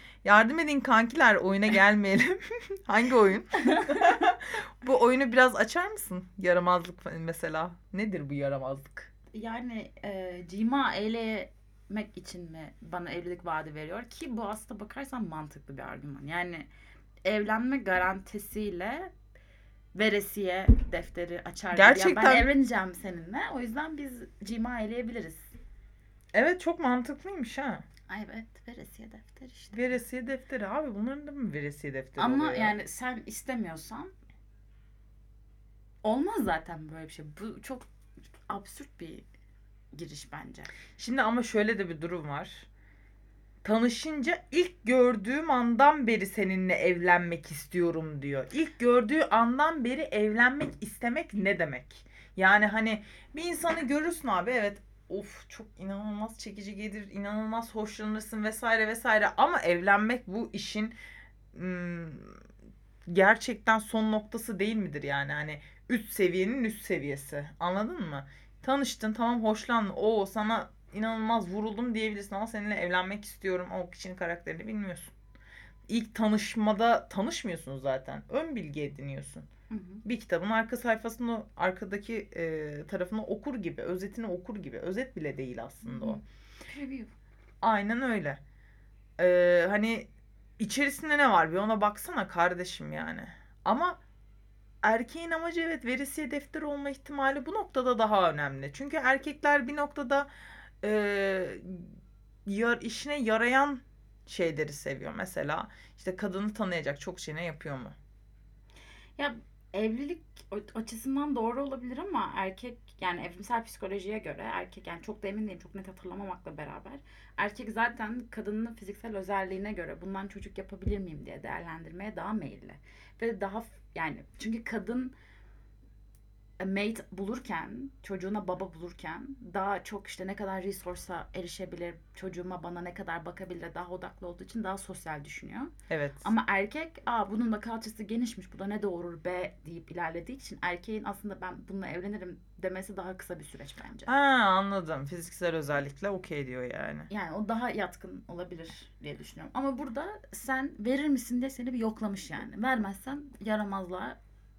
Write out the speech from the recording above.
Yardım edin kankiler oyuna gelmeyelim. Hangi oyun? bu oyunu biraz açar mısın? Yaramazlık mesela. Nedir bu yaramazlık? Yani e, cima eylemek için mi bana evlilik vaadi veriyor ki bu aslında bakarsan mantıklı bir argüman. Yani evlenme garantisiyle veresiye defteri açar. gibi. Ya Gerçekten- ben evleneceğim seninle o yüzden biz cima eyleyebiliriz. Evet çok mantıklıymış ha. Ay evet veresiye defter işte. Veresiye defteri abi bunların da mı veresiye defteri Ama oluyor ya? yani sen istemiyorsan olmaz zaten böyle bir şey. Bu çok absürt bir giriş bence. Şimdi ama şöyle de bir durum var. Tanışınca ilk gördüğüm andan beri seninle evlenmek istiyorum diyor. İlk gördüğü andan beri evlenmek istemek ne demek? Yani hani bir insanı görürsün abi evet of çok inanılmaz çekici gelir, inanılmaz hoşlanırsın vesaire vesaire ama evlenmek bu işin ım, gerçekten son noktası değil midir yani hani üst seviyenin üst seviyesi anladın mı? Tanıştın tamam hoşlandın o sana inanılmaz vuruldum diyebilirsin ama seninle evlenmek istiyorum o kişinin karakterini bilmiyorsun. İlk tanışmada tanışmıyorsun zaten. Ön bilgi ediniyorsun. Hı hı. Bir kitabın arka sayfasını arkadaki e, tarafını okur gibi, özetini okur gibi. Özet bile değil aslında Hı hı. o. Preview. Aynen öyle. Ee, hani içerisinde ne var bir ona baksana kardeşim yani. Ama erkeğin amacı evet verisiye defteri olma ihtimali bu noktada daha önemli. Çünkü erkekler bir noktada e, yar, işine yarayan şeyleri seviyor. Mesela işte kadını tanıyacak çok şey yapıyor mu? Ya evlilik açısından doğru olabilir ama erkek yani evrimsel psikolojiye göre erkek yani çok da emin değilim çok net hatırlamamakla beraber erkek zaten kadının fiziksel özelliğine göre bundan çocuk yapabilir miyim diye değerlendirmeye daha meyilli. Ve daha yani çünkü kadın mate bulurken, çocuğuna baba bulurken daha çok işte ne kadar resource'a erişebilir, çocuğuma bana ne kadar bakabilir daha odaklı olduğu için daha sosyal düşünüyor. Evet. Ama erkek aa bunun da kalçası genişmiş bu da ne doğurur be deyip ilerlediği için erkeğin aslında ben bununla evlenirim demesi daha kısa bir süreç bence. Ha anladım. Fiziksel özellikle okey diyor yani. Yani o daha yatkın olabilir diye düşünüyorum. Ama burada sen verir misin diye seni bir yoklamış yani. Vermezsen yaramazlığa